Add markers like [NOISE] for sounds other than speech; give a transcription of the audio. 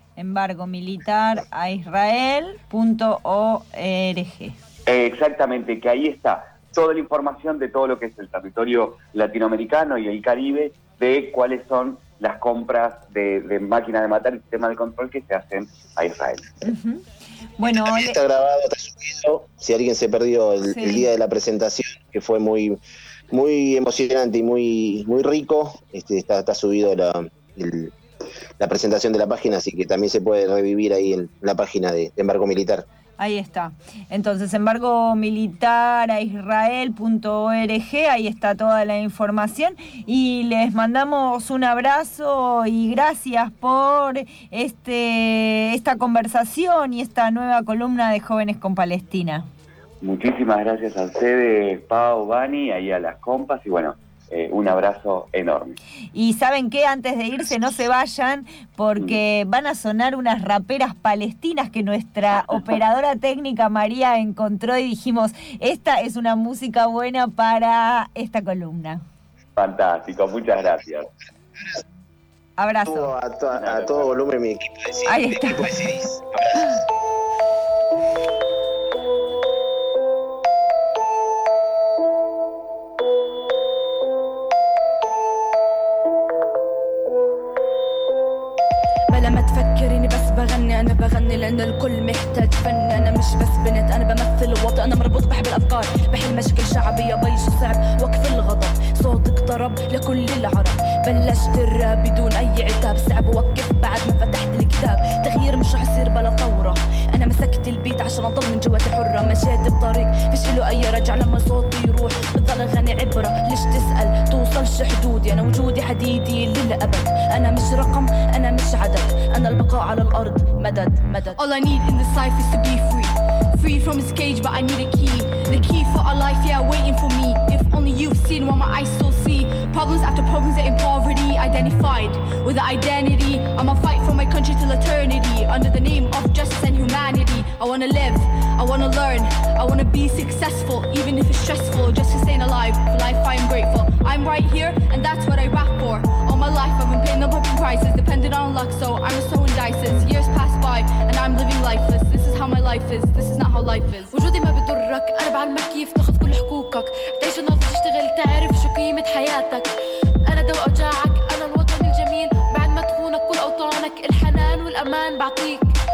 Embargo militar a israel.org. Exactamente, que ahí está toda la información de todo lo que es el territorio latinoamericano y el Caribe, de cuáles son las compras de, de máquinas de matar y sistemas de control que se hacen a Israel. Bueno, También le- está grabado, está subido. Si alguien se perdió el, Sí. el día de la presentación, que fue muy muy emocionante y muy muy rico, este, está, está subido la, el- la presentación de la página, así que también se puede revivir ahí en la página de, de embargo militar. Ahí está. Entonces, embargo militar a israel.org, ahí está toda la información. Y les mandamos un abrazo y gracias por este esta conversación y esta nueva columna de Jóvenes con Palestina. Muchísimas gracias a ustedes, Pau, Bani, ahí a las compas y bueno, eh, un abrazo enorme. Y saben qué, antes de irse no se vayan porque van a sonar unas raperas palestinas que nuestra [LAUGHS] operadora técnica María encontró y dijimos, esta es una música buena para esta columna. Fantástico, muchas gracias. Abrazo. A, to- a todo volumen mi equipo de. Ahí está. [LAUGHS] بغني لأن الكل محتاج فن. أنا مش بس بنت أنا بمثل وطن. أنا مربوط بحب الأفكار بحل مشاكل شعبية. بيش صعب وقف الغضب. صوتك ضرب لكل العرب. بلشت الراب بدون أي عتاب. صعب اوقف بعد ما فتحت الكتاب. تغيير مش رح يصير بلا ثورة. أنا مسكت البيت عشان أضل من جواتي حرة. مشيت بطريق فيش له أي رجع. لما صوتي يروح بضل اغني عبرة. ليش تسأل؟ توصلش حدودي. أنا وجودي حديدي للأبد. أنا مش رقم أنا مش عدد. أنا البقاء على الأرض. madad, madad. All I need in the life is to be free. Free from his cage, but I need a key. The key for our life, yeah, waiting for me. If only you've seen what my eyes still see. Problems after problems that in poverty identified with the identity. I'ma fight for my country till eternity. Under the name of justice and humanity. I wanna live, I wanna learn, I wanna be successful, even if it's stressful, just to stay alive. For life I am grateful. I'm right here, and that's what I rap for. All my life I've been paying the prices, dependent on luck, so life is, this is not how life is. وجودي ما بضرك. أنا بعلمك كيف تاخذ كل حقوقك. تعيش النهضة تشتغل. تعرف شو قيمة حياتك. أنا دواء أوجاعك. أنا الوطن الجميل. بعد ما تخونك كل أوطانك. الحنان والأمان بعطيك.